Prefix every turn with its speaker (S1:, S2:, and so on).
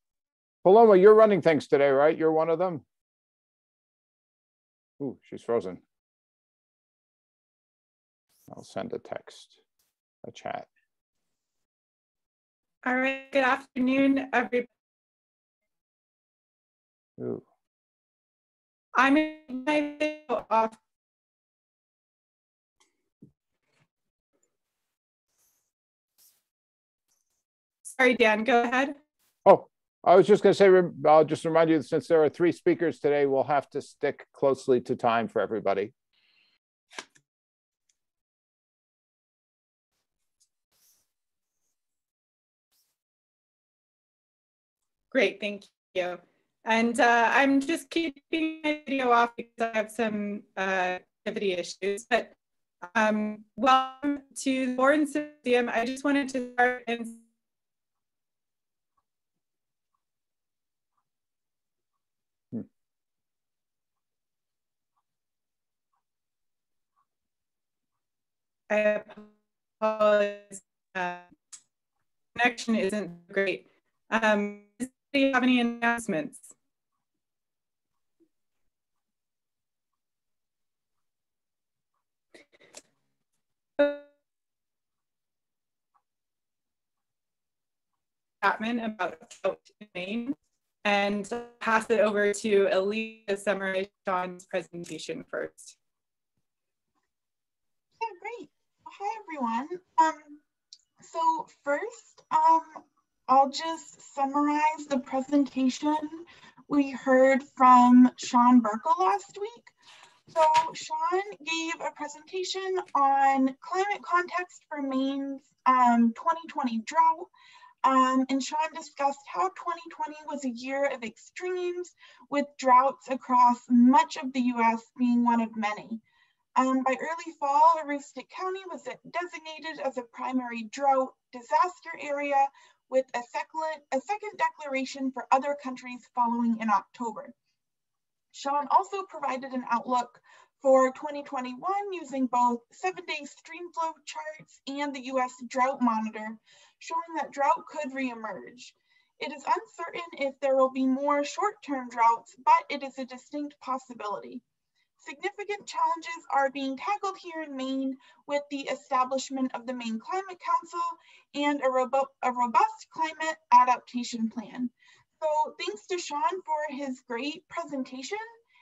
S1: Paloma, you're running things today, right? You're one of them? Ooh, she's frozen. I'll send a text, a chat.
S2: All right, good afternoon, everybody.
S1: Ooh.
S2: I'm in my video off. Sorry, Dan, go ahead.
S1: Oh, I was just going to say, I'll just remind you, since there are three speakers today, we'll have to stick closely to time for everybody.
S2: Great, thank you. And uh, I'm just keeping my video off because I have some uh, activity issues. But um, welcome to the Borns Symposium. I just wanted to start and Apologize. Uh, connection isn't great. Um, do you have any announcements? Chapman about Maine and pass it over to Elise to summarize Sean's presentation first.
S3: Yeah, great. Hi, everyone. Um, so first, um, I'll just summarize the presentation we heard from Sean Birkel last week. So Sean gave a presentation on climate context for Maine's um, 2020 drought. Um, and Sean discussed how 2020 was a year of extremes with droughts across much of the US being one of many. Um, by early fall, Aroostook County was designated as a primary drought disaster area with a second, a second declaration for other countries following in October. Sean also provided an outlook for 2021 using both seven-day streamflow charts and the US Drought Monitor, showing that drought could reemerge. It is uncertain if there will be more short-term droughts, but it is a distinct possibility. Significant challenges are being tackled here in Maine with the establishment of the Maine Climate Council and a, robo a robust climate adaptation plan. So thanks to Sean for his great presentation.